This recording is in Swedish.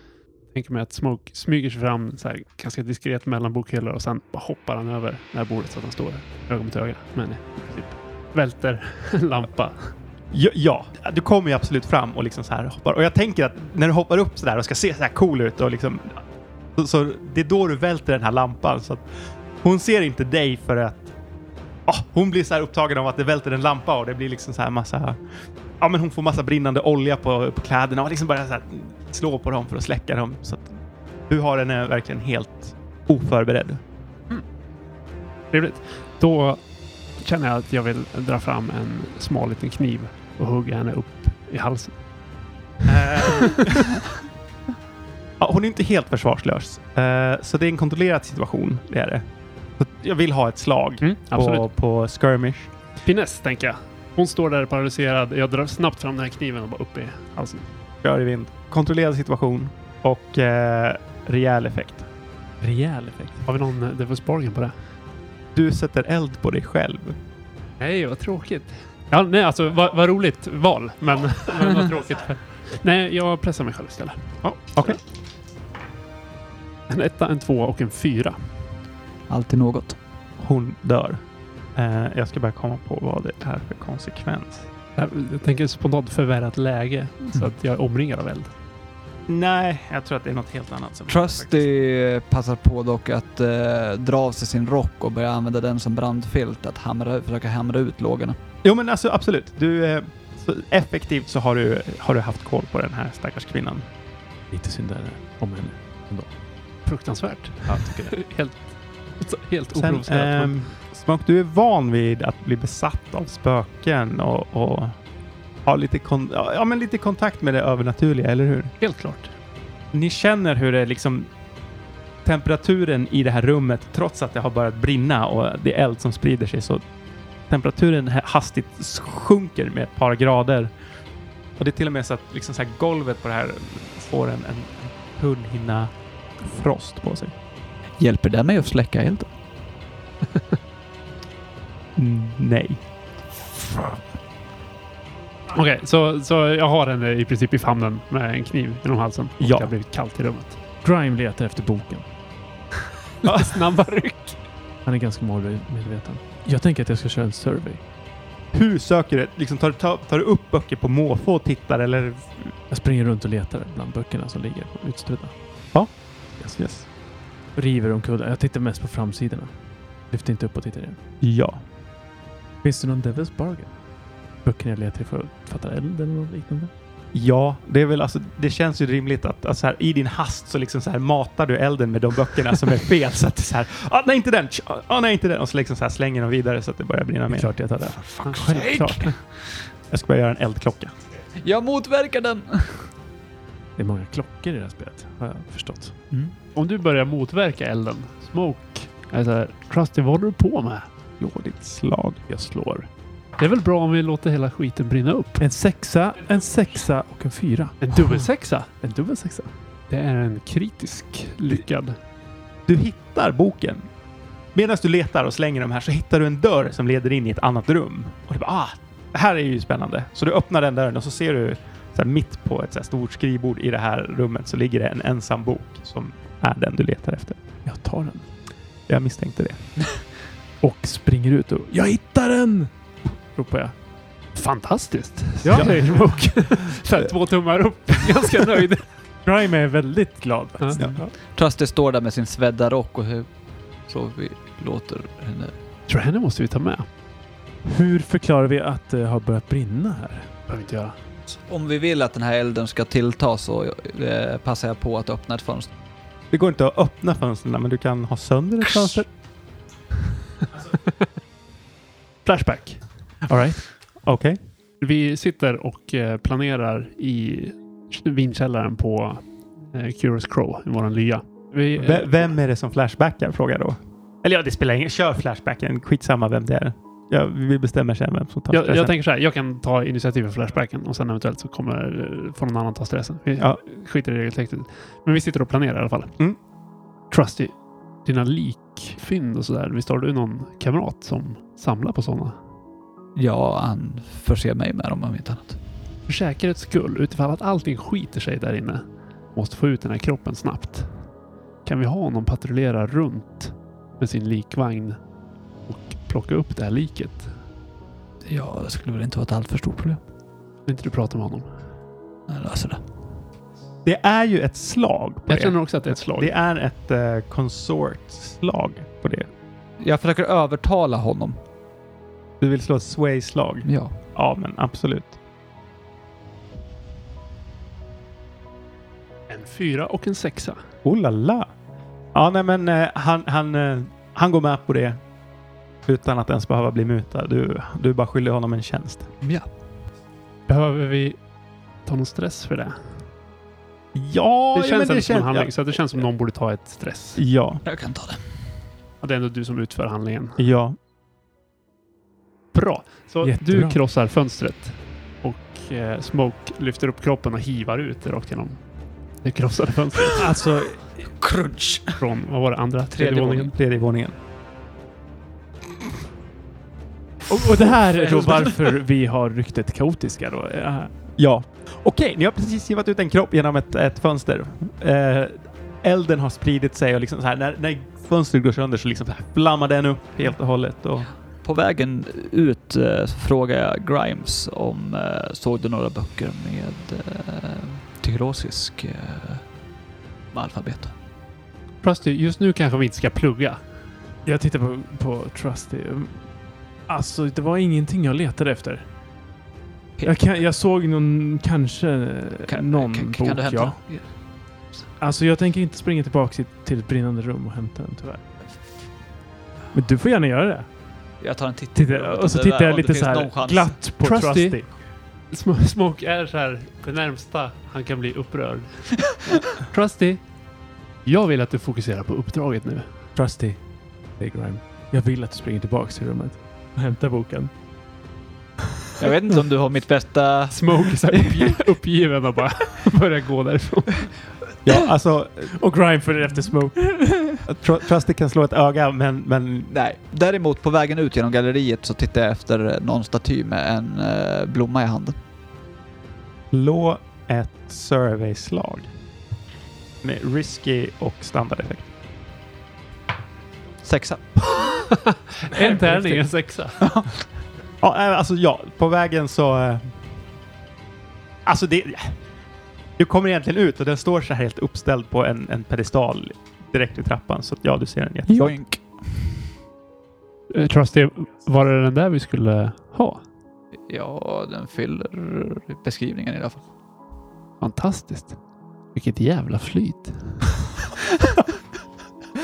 Tänker mig att Smoke smyger sig fram så här, ganska diskret mellan bokhyllor och sen bara hoppar han över det här bordet så att han står öga mot öga. Men typ välter en lampa. Ja, ja, du kommer ju absolut fram och liksom så här hoppar. Och jag tänker att när du hoppar upp så där och ska se så här cool ut och liksom... Så, så det är då du välter den här lampan. Så att hon ser inte dig för att... ah, hon blir så här upptagen av att det välter en lampa och det blir liksom så här massa... Ja, men hon får massa brinnande olja på, på kläderna och liksom börjar så här slå på dem för att släcka dem. Så att du har henne verkligen helt oförberedd. Trevligt. Då känner jag att jag vill dra fram en smal liten kniv och hugga henne upp i halsen. Eh, ja, hon är inte helt försvarslös. Eh, så det är en kontrollerad situation, det är det. Så jag vill ha ett slag Mm, absolut. på, på skirmish. Finess, tänker jag. Hon står där paralyserad. Jag drar snabbt fram den här kniven och bara upp i halsen. Rör i vind. Kontrollerad situation och eh, rejäl effekt. Rejäl effekt. Har vi någon eh, Devil's Bargain på det? Du sätter eld på dig själv. Nej, vad tråkigt. Ja, nej, alltså vad, vad roligt val, men, men vad tråkigt. Nej, jag pressar mig själv istället. Ja, Okej. En etta, en tvåa och en fyra. Alltid något. Hon dör. Eh, jag ska bara komma på vad det är för konsekvens. Jag, jag tänker spontant förvärrat läge, så att jag är omringad av eld. Nej, jag tror att det är något helt annat. Som Trusty passar på dock att eh, dra av sig sin rock och börja använda den som brandfilt att hamra, försöka hamra ut lågorna. Jo men alltså absolut. Du, eh, så effektivt så har du, har du haft koll på den här stackars kvinnan. Lite syndare om henne. Fruktansvärt. Ja, tycker det. Helt, helt Sen, oprovocerat. men- ehm, Smoke, du är van vid att bli besatt av spöken och, och ha lite, kon- ja, men lite kontakt med det övernaturliga, eller hur? helt klart. Ni känner hur det liksom temperaturen i det här rummet, trots att det har börjat brinna och det är eld som sprider sig, så temperaturen ha- hastigt sjunker med ett par grader. Och det är till och med så att liksom så här golvet på det här får en, en en tunn hinna frost på sig. Hjälper det mig att släcka elden? Mm, nej. Okej, så, så jag har henne i princip i famnen med en kniv genom halsen. Och Ja. Det har blivit kallt i rummet. Grime letar efter boken. Snabba ryck. Han är ganska målmedveten. Jag tänker att jag ska köra en survey. Hur söker du? Liksom tar, tar, tar du upp böcker på måfå och tittar eller? Jag springer runt och letar bland böckerna som ligger utströdda. Yes, yes. River omkull. Jag tittar mest på framsidorna. Lyfter inte upp och tittar ner. Ja. Finns det någon Devil's Bargain? Böckerna jag letar i för att fatta eld eller något liknande? Ja, det är väl alltså, det känns ju rimligt att alltså här, i din hast så liksom så här matar du elden med de böckerna som är fel så att det är så här, ah, nej inte den, Tsch, ah, nej inte den och så liksom så här slänger de vidare så att det börjar brinna Det är mer. klart jag tar det. Självklart. Jag ska börja göra en eldklocka. Jag motverkar den! Det är många klockor i det här spelet, har jag förstått. Mm. Om du börjar motverka elden, Smoke, alltså, Trusty, vad håller du på med? Jo, ditt slag. Jag slår. Det är väl bra om vi låter hela skiten brinna upp? En sexa, en sexa och en fyra. En dubbelsexa? En dubbel sexa. Det är en kritisk lyckad. Du hittar boken. Medan du letar och slänger de här så hittar du en dörr som leder in i ett annat rum. Och du bara, ah, det här är ju spännande. Så du öppnar den dörren och så ser du så här, mitt på ett så här, stort skrivbord i det här rummet så ligger det en ensam bok som är den du letar efter. Jag tar den. Jag misstänkte det. Och springer ut och... Jag hittar den! Ropar jag. Fantastiskt! Ja, säger Smoke. Så här, Två tummar upp. Ganska nöjd. Grime är väldigt glad. faktiskt. Ja. Trusty står där med sin svedda rock och hur så vi låter henne... Tror henne måste vi ta med. Hur förklarar vi att det har börjat brinna här? Behöver inte göra. Om vi vill att den här elden ska tillta så eh, passar jag på att öppna ett fönster. Det går inte att öppna fönstren, men du kan ha sönder ett fönster. Flashback. All right. Okej. Vi sitter och eh, planerar i vinkällaren på eh, Curious Crow, i våran lya. Vi, eh, V- Vem är det som flashbackar? Frågar då. Eller ja, det spelar ingen Kör flashbacken. Skitsamma vem det är. Ja, vi bestämmer sen vem som tar jag, stressen. jag tänker så här, jag kan ta initiativ för Flashbacken och sen eventuellt så kommer eh, får någon annan ta stressen. Vi eh, Ja. skiter i regeltexten. Men vi sitter och planerar i alla fall. Mm. Trusty, dina likfynd och sådär. Visst har du någon kamrat som samlar på sådana? Ja, han förser mig med dem om inte annat. För säkerhets skull, utifall att allting skiter sig där inne, måste få ut den här kroppen snabbt. Kan vi ha någon patrullera runt med sin likvagn och plocka upp det här liket? Ja, det skulle väl inte vara ett alltför stort problem. Vill inte du prata med honom? Jag löser det. Det är ju ett slag på Jag det. känner också att det är ett slag. Det är ett uh, konsortslag på det. Jag försöker övertala honom. Du vill slå ett sway-slag? Ja. Ja, men absolut. En fyra och en sexa. Oh la la. Ja, nej men eh, han, han, eh, han går med på det. Utan att ens behöva bli mutad. Du, du bara skyller honom en tjänst. Ja. Behöver vi ta någon stress för det? Ja, det ja, men känns inte som en handling, ja. så att det känns som någon borde ta ett stress. ja, Jag kan ta det. Och det är ändå du som utför handlingen. ja. Bra! Så Jättebra. du krossar fönstret och eh, Smoke lyfter upp kroppen och hivar ut det rakt genom det krossade fönstret Alltså, Crunch! från, vad var det, andra? Tredje, Tredje våningen. Tredje våningen. Oh, Och, och det här är då varför vi har ryktet kaotiska då. Eh, Ja. Okej, ni har precis givat ut en kropp genom ett, ett fönster. Eh, elden har spridit sig och liksom så här, när, när fönstret går sönder så liksom så här flammar den upp helt och hållet. Och, På vägen ut eh, så frågade jag Grimes om eh, såg du några böcker med eh, tyglosisk eh, alfabet? Eh, Trusty, just nu kanske vi inte ska plugga. Jag tittar på, på Trusty. Mm. Alltså, det var ingenting jag letade efter. Jag, kan, jag såg någon, kanske någon bok, du hämta ja. den? Alltså, jag tänker inte springa tillbaka till, till ett brinnande rum och hämta den tyvärr. Men du får gärna göra det. Jag tar en titt. Titta, och så tittar jag lite så här glatt på Trusty. Trusty. Sm- Smoke är så här det närmsta han kan bli upprörd. Trusty, jag vill att du fokuserar på uppdraget nu. Trusty, säger Grime. Jag vill att du springer tillbaka till rummet och hämtar boken. Jag vet inte om du har mitt bästa... Smoke är så här uppgi- uppgiven och bara börjar gå därifrån. ja, alltså, Och Grime följer efter Smoke. tr- Trusty kan slå ett öga, men, men Nej. Däremot på vägen ut genom galleriet så tittar jag efter någon staty med en eh, blomma i handen. slå ett survey-slag. Med risky och standardeffekt. Sexa. En tärning, en sexa. Ja, eh, alltså ja, på vägen så... eh, Alltså det... Du kommer egentligen ut och den står så här helt uppställd på en, en pedestal direkt vid trappan. Så att, ja, du ser den jätte... Joink. Eh, Trusty, var det den där vi skulle ha? Ja, den fyller beskrivningen i alla fall. Fantastiskt. Vilket jävla flyt.